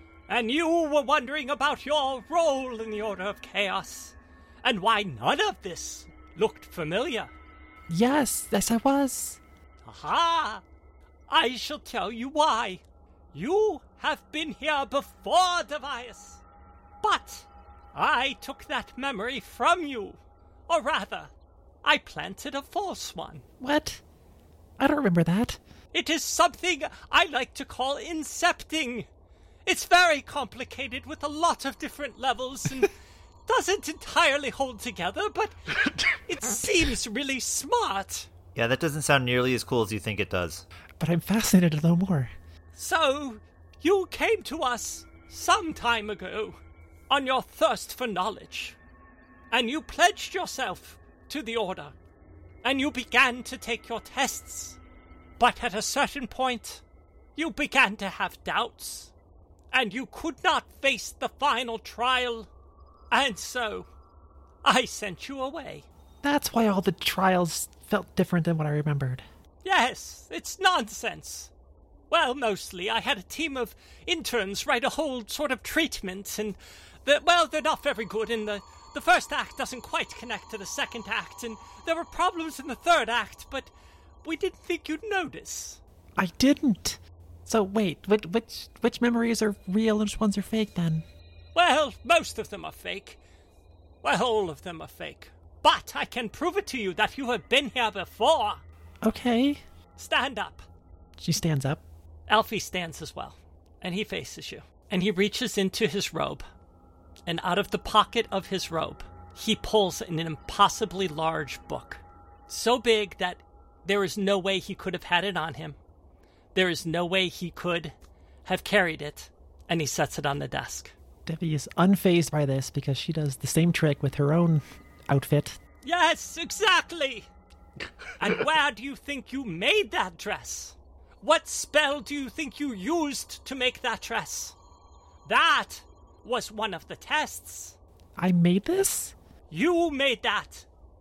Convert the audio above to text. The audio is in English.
And you were wondering about your role in the Order of Chaos. And why none of this looked familiar. Yes, yes, I was. Aha! I shall tell you why. You have been here before, Devias. But I took that memory from you. Or rather, I planted a false one. What? I don't remember that. It is something I like to call incepting. It's very complicated with a lot of different levels and doesn't entirely hold together, but it seems really smart. Yeah, that doesn't sound nearly as cool as you think it does. But I'm fascinated to know more. So, you came to us some time ago on your thirst for knowledge, and you pledged yourself to the Order, and you began to take your tests. But at a certain point, you began to have doubts, and you could not face the final trial, and so I sent you away. That's why all the trials felt different than what I remembered. Yes, it's nonsense. Well, mostly. I had a team of interns write a whole sort of treatment, and the, well, they're not very good. And the the first act doesn't quite connect to the second act, and there were problems in the third act, but we didn't think you'd notice. I didn't. So wait, which which, which memories are real and which ones are fake then? Well, most of them are fake. Well, all of them are fake. But I can prove it to you that you have been here before. Okay. Stand up. She stands up. Alfie stands as well, and he faces you. And he reaches into his robe, and out of the pocket of his robe, he pulls an impossibly large book. So big that there is no way he could have had it on him. There is no way he could have carried it, and he sets it on the desk. Debbie is unfazed by this because she does the same trick with her own outfit. Yes, exactly! and where do you think you made that dress? What spell do you think you used to make that dress? That was one of the tests. I made this? You made that!